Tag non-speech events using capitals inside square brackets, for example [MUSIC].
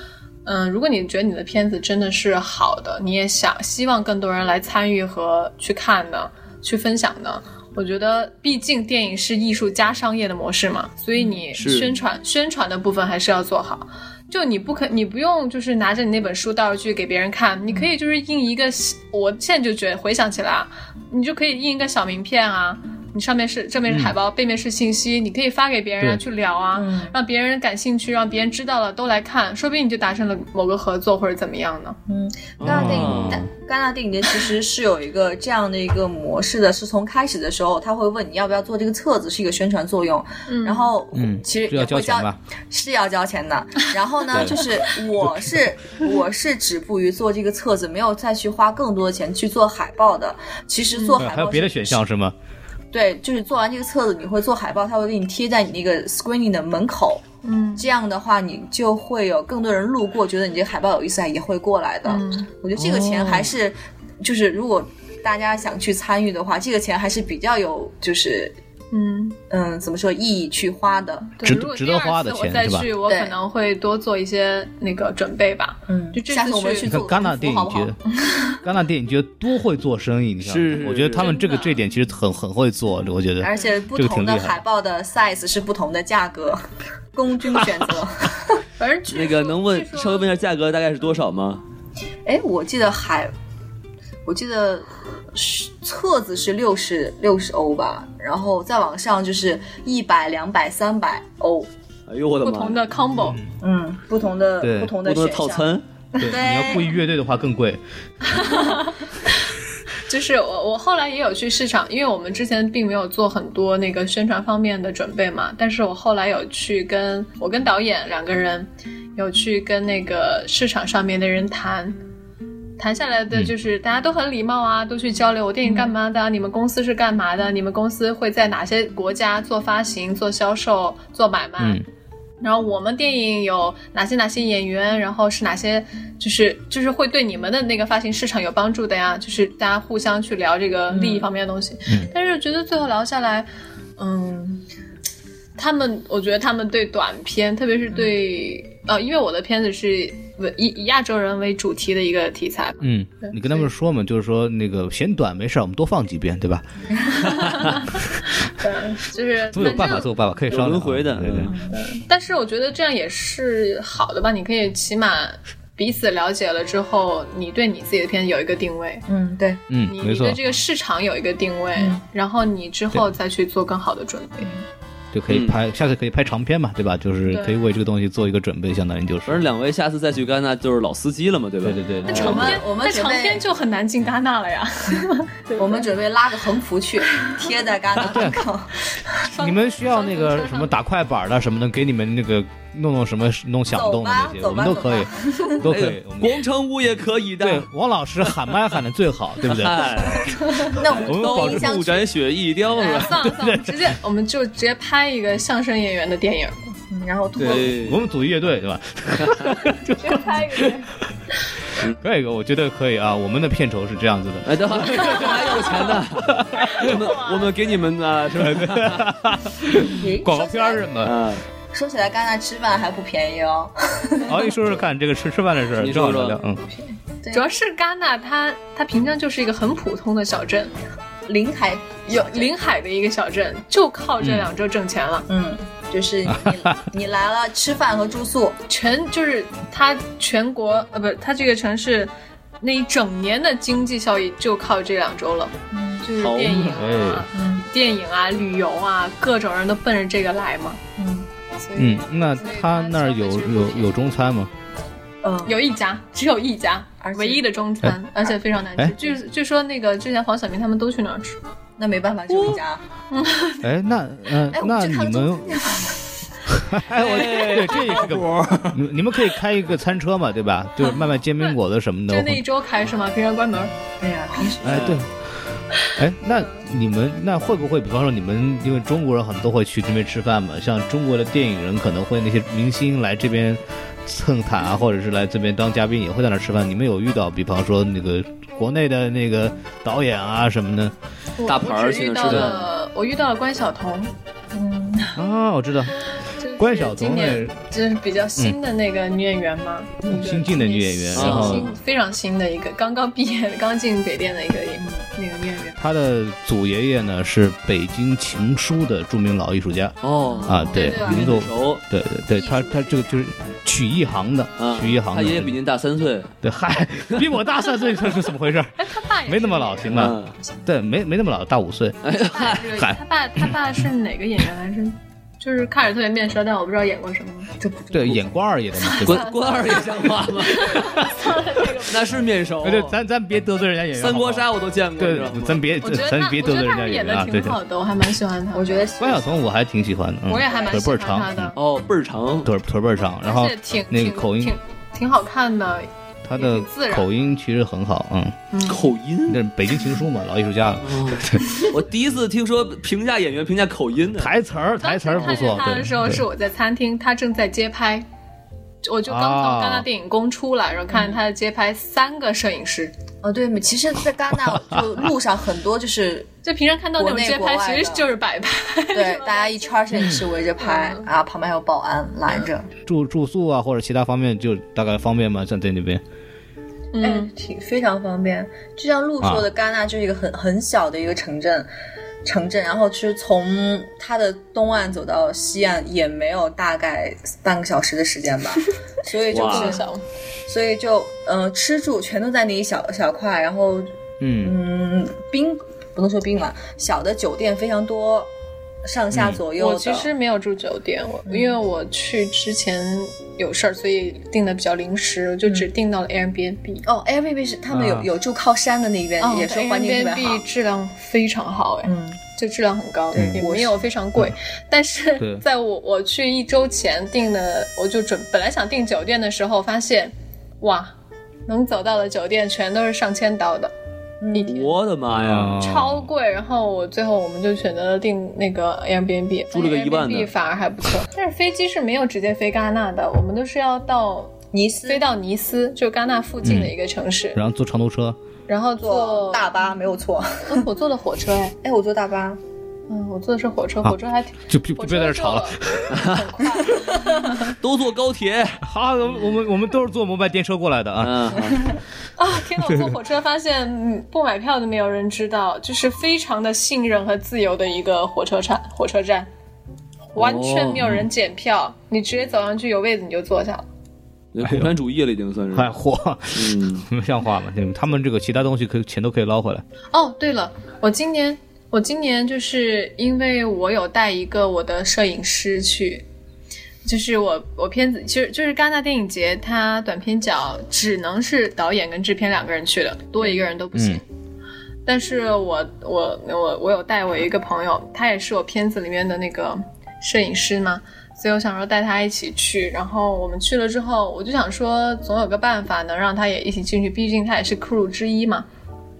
嗯，如果你觉得你的片子真的是好的，你也想希望更多人来参与和去看的，去分享的。我觉得，毕竟电影是艺术加商业的模式嘛，所以你是宣传宣传的部分还是要做好。就你不可，你不用就是拿着你那本书到处去给别人看，你可以就是印一个，我现在就觉得回想起来啊，你就可以印一个小名片啊，你上面是正面是海报，背面是信息，你可以发给别人啊，对去聊啊，嗯让别人感兴趣，让别人知道了都来看，说不定你就达成了某个合作或者怎么样呢？戛纳电嗯影哦但戛纳电影节其实是有一个这样的一个模式的，是从开始的时候他会问你要不要做这个册子，是一个宣传作用，嗯然后嗯其实这也要会交钱吧？是要交钱 [LAUGHS] 的。然后呢，对就是我是我是止步于做这个册子，没有再去花更多的钱去做海报的。其实做海报、嗯还有别的选项，是吗？对，就是做完这个册子，你会做海报，它会给你贴在你那个 screening 的门口。嗯这样的话，你就会有更多人路过，觉得你这海报有意思，哎也会过来的。嗯，我觉得这个钱哦还是，就是如果大家想去参与的话，这个钱还是比较有，就是嗯，嗯，怎么说意义去花的。对，值如果值第得二花的次我钱再是吧去，我对可能会多做一些那个准备吧。嗯就这下次次我们去去你看做戛纳个电服好影不节好？， [LAUGHS] 戛纳电影节多会做生意，你看，是我觉得他们这个真的这一点其实很很会做，我觉得。嗯而且不这个同挺的厉害海报的 size 是不同的价格， [LAUGHS] 供君选择。反正据那说个能问据说稍微问一下价格大概是多少吗？哎，我记得海，我记得是册子是六十六十欧吧，然后再往上就是一百、两百、三百欧，哎呦我的不妈！同的 combo，嗯，不同的对不同不的同选的套项餐，对，你要雇一乐队的话更贵。就是我我后来也有去市场，因为我们之前并没有做很多那个宣传方面的准备嘛，但是我后来有去跟我跟导演两个人有去跟那个市场上面的人谈。谈下来的嗯就是大家都很礼貌啊，都去交流我电影干嘛的、啊你们公司是干嘛的，啊你们公司会在哪些国家做发行、做销售、做买啊卖，嗯，然后我们电影有哪些哪些演员，然后是哪些，就是就是会对你们的那个发行市场有帮助的呀，就是大家互相去聊这个利益方面的东西。嗯但是我觉得最后聊下来，嗯，他们我觉得他们对短片，特别是对、嗯呃，因为我的片子是为以以亚洲人为主题的一个题材嘛，嗯，你跟他们说嘛，就是说那个嫌短没事儿，我们多放几遍，对吧？就是总有办法，反正总有办法，可以商量有轮回的对对，对但是我觉得这样也是好的吧，你可以起码彼此了解了之后，你对你自己的片子有一个定位，嗯，对，嗯，你没你错对，这个市场有一个定位，嗯然后你之后再去做更好的准备。就可以嗯拍，下次可以拍长片嘛，对吧？就是对可以为这个东西做一个准备，相当于就反正是。两位下次再去戛纳就是老司机了嘛，对吧？哎对对对那对，长啊们篇，我们那准长备篇就很难进戛纳 [LAUGHS] 了呀。我们准备拉个横幅去贴 [LAUGHS] 在戛纳门口，你们需要那双足车个上什么打快板啊的什么的，给你们那个弄弄什么弄响动的那些，我走吧们都可以，都哎可以。我们广场舞也可以的。对王老师喊麦喊的最好，对不对？哎，那我们 [LAUGHS] 我们都保印持象不去，斩雪一雕哎是呀吧？算了 [LAUGHS] 算了，直接我们就直接拍一个相声演员的电影，嗯然后通过对我，们组乐队，对吧？ [LAUGHS] 直接拍一个。可以，我觉得可以啊。我们的片酬是这样子的，哎，等会儿这还有钱呢，我们我们给你们呢，是吧？咦广告片儿说起什么的。啊，来说起来，戛纳吃饭还不便宜哦。好，你啊说说看这个吃吃饭的事儿，你说正好说聊聊嗯，对主要是戛纳它，它平常就是一个很普通的小镇，临海有临海的一个小镇，就靠嗯这两周挣钱了。嗯，就是你你来了吃饭和住宿，全就是它全国呃，不，它这个城市那一整年的经济效益就靠这两周了，嗯就是好电影哎啊、嗯电影啊、旅游啊，各种人都奔着这个来嘛。嗯所以嗯，那他那儿有有有中餐吗？嗯，有一家，只有一家而，且唯一的中餐，而且非常难哎吃。据据说那个之前黄晓明他们都去那儿吃，那没办法，只有一家。哎，那嗯哎，我，那们去你看个们中餐哎，我对这也是个，你你们可以开一个餐车嘛，对吧？啊就是卖卖煎饼果子什么的就。那一周开是吗？平常关门。对呀，平时哎， [LAUGHS] 对。哎，那你们那会不会，比方说你们，因为中国人很多会去这边吃饭嘛，像中国的电影人可能会那些明星来这边蹭塔啊，或者是来这边当嘉宾，也会在那儿吃饭。你们有遇到，比方说那个国内的那个导演啊什么的我大牌我儿只去遇那儿到吃饭了，我遇到了关晓彤，啊，我知道，就是关晓彤今年也就是比较新的那个女演员嘛，那个嗯新进的女演员新然后新非常新的一个，刚刚毕业的，刚进北电的一个演那个女演员。他的祖爷爷呢是北京琴书的著名老艺术家哦，啊，对对对，您都熟对对对，他他这个就是曲艺行的啊，，曲艺行他的，爷爷比您大三岁，对，嗨，比我大三岁，这是怎么回事？哎，他爸也没那么老，行吧？嗯，哎对，没没那么老，大五岁。他爸是嗨他爸他爸是哪个演员来着？就是看着特别面熟，但我不知道演过什么。这不对，演关二爷的嘛，对吧？关关二爷像话吗？那是面熟哎，，对，咱咱别得罪人家演员。三国好杀我都见过，不好，你知道吗对，咱别我觉得咱他别我得觉罪得人他家演演员的啊，对挺对。好的，我还蛮喜欢他。我觉得关晓彤我还挺喜欢的，嗯我也还蛮腿喜倍儿欢他长，的，哦，倍儿长，腿腿倍儿长，然后而且挺那个挺口音挺挺好看的。他的挺自然口音其实很好，嗯，口音。那是北京情书嘛，老艺术家了，嗯我第一次听说评价演员评价口音的，台词儿台词儿不错当时看见，他对的时候是对。我在餐厅，他正在街拍，我就刚从啊戛纳电影宫出来，然后看见他的街拍三个摄影师。哦，对，其实，在戛纳就路上很 [LAUGHS] 多就是就平常看到那种街国拍，内国外的其实就是摆拍。对大家一圈儿摄影师围着拍嗯啊，旁边还有保安拦着，住住宿啊，或者其他方面就大概方便吗？在在那边，哎 [LAUGHS] 嗯，，挺非常方便。就像路说的，戛纳就是一个很很小的一个城镇，城镇，然后其实从它的东岸走到西岸也没有大概半个小时的时间吧，所以就哇是所以就嗯、呃吃住全都在那一小小块，然后嗯嗯，宾不能说宾馆，小的酒店非常多，上下左右的。嗯我其实没有住酒店，我因为我去之前有事儿，所以订的比较临时，我就只订到了 Airbnb。哦，Airbnb 是他们有、啊有住靠山的那边，哦也说环境特别好 Airbnb。质量非常好，哎，嗯，就质量很高，嗯也没有非常嗯贵。但对是 [LAUGHS] 在我我去一周前订的，我就准本来想订酒店的时候，发现哇，能走到的酒店全都是上千刀的，一天。我的哎妈啊呀！超贵，然后我最后我们就选择了订那个 Airbnb，租了个一万的 Airbnb 反而还不错。但是飞机是没有直接飞戛纳的，我们都是要到尼斯飞到尼斯，就戛纳附嗯近的一个城市，然后坐长途车，然后坐坐大巴没有错。 [LAUGHS] 嗯我坐的火车，哎，哎，我坐大巴，嗯，我坐的是火啊车，火车还挺，就就火就车别在这吵了。就很快，都坐高铁，好，我们我们我们都是坐摩拜电车过来的啊。 [LAUGHS] 嗯，啊、天呐，我坐火车发现，嗯，不买票都没有人知道，就是非常的信任和自由的一个火车站，火车站完全哦没有人检票，你直接走上去有位子你就坐下了。共产主义了已经算是，哎，嚯，嗯，你们像话吗？他们这个其他东西可以钱都可以捞回来。哦，对了，我今年我今年就是因为我有带一个我的摄影师去。就是我，我片子其实就是戛纳电影节，它短片角只能是导演跟制片两个人去的，多一个人都不嗯行。但是我我我我有带我一个朋友，他也是我片子里面的那个摄影师嘛，所以我想说带他一起去。然后我们去了之后，我就想说总有个办法能让他也一起进去，毕竟他也是 crew 之一嘛。